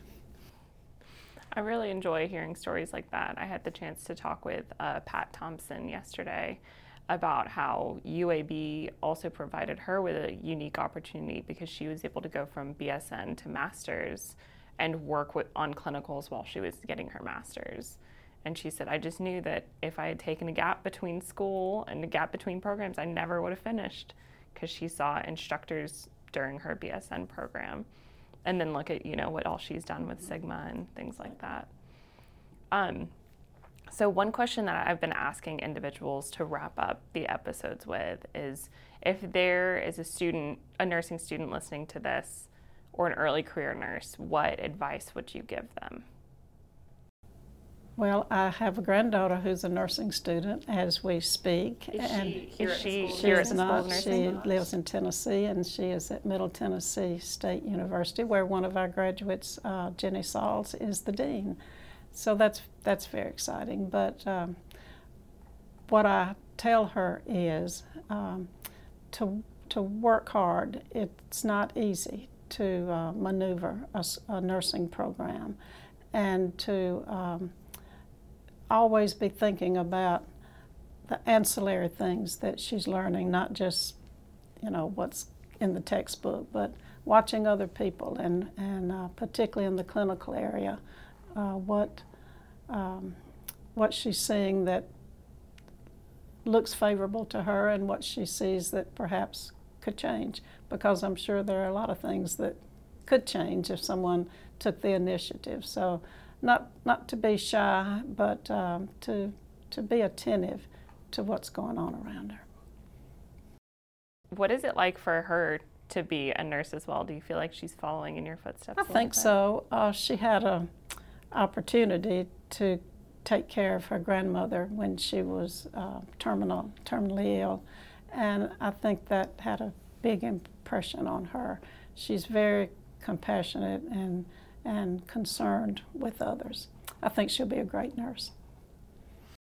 I really enjoy hearing stories like that. I had the chance to talk with uh, Pat Thompson yesterday about how UAB also provided her with a unique opportunity because she was able to go from BSN to master's and work with, on clinicals while she was getting her master's. And she said, I just knew that if I had taken a gap between school and a gap between programs, I never would have finished because she saw instructors during her BSN program. And then look at, you know, what all she's done with Sigma and things like that. Um, so, one question that I've been asking individuals to wrap up the episodes with is if there is a student, a nursing student listening to this, or an early career nurse, what advice would you give them? Well, I have a granddaughter who's a nursing student as we speak. Is and she here at she, school? she Here at is School not. She lives in Tennessee, and she is at Middle Tennessee State University, where one of our graduates, uh, Jenny Sauls, is the dean. So that's that's very exciting. But um, what I tell her is um, to to work hard. It's not easy to uh, maneuver a nursing program, and to um, always be thinking about the ancillary things that she's learning, not just you know what's in the textbook, but watching other people and and uh, particularly in the clinical area, uh, what um, what she's seeing that looks favorable to her and what she sees that perhaps could change because I'm sure there are a lot of things that could change if someone took the initiative. So not not to be shy, but um, to to be attentive to what's going on around her. What is it like for her to be a nurse as well? Do you feel like she's following in your footsteps? I think bit? so. Uh, she had a opportunity to take care of her grandmother when she was uh, terminal, terminally ill, and I think that had a big impression on her. She's very compassionate and and concerned with others. I think she'll be a great nurse.